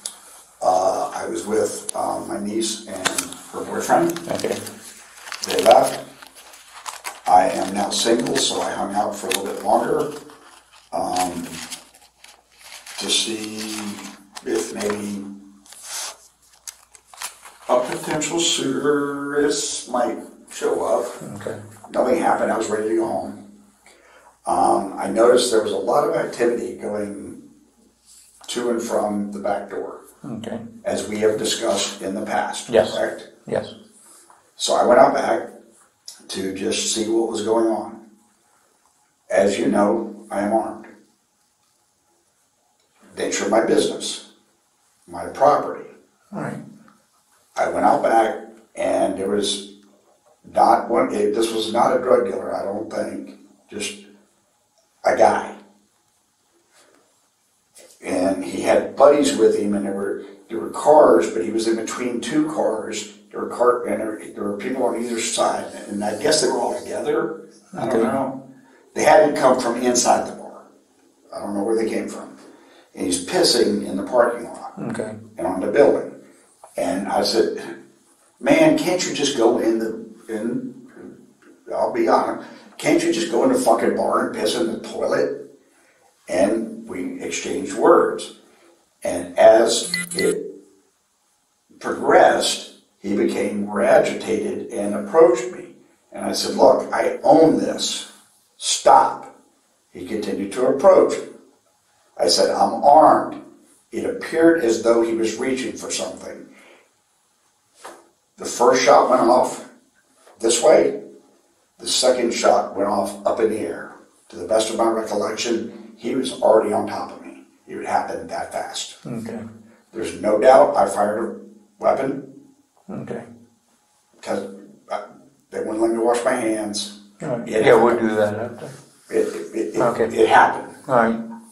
Uh, I was with um, my niece and her boyfriend. okay, They left. I am now single, so I hung out for a little bit longer um, to see if maybe a potential suitoress might show up. okay. Nothing happened. I was ready to go home. Um, I noticed there was a lot of activity going to and from the back door, Okay, as we have discussed in the past. Yes. Correct? Yes, So I went out back to just see what was going on. As you know, I am armed. Nature of my business, my property. all right, I went out back and there was not one, eh, this was not a drug dealer, I don't think, just a guy. And he had buddies with him and there were, there were cars, but he was in between two cars. There were car, and there, there were people on either side, and I guess they were all together, I don't know. They hadn't come from inside the bar. I don't know where they came from. And he's pissing in the parking lot okay, and on the building. And I said, man, can't you just go in the, in, I'll be honest, can't you just go in the fucking bar and piss in the toilet? And we exchanged words. And as it progressed, he became more agitated and approached me. And I said, look, I own this. Stop. He continued to approach. I said, I'm armed. It appeared as though he was reaching for something. The first shot went off this way. The second shot went off up in the air. To the best of my recollection, he was already on top of me. It would happen that fast. okay, There's no doubt I fired a weapon okay. because they wouldn't let me wash my hands. All right. It Yeah, we'll happened. do that after. It, it, it, Okay. it happened. All right,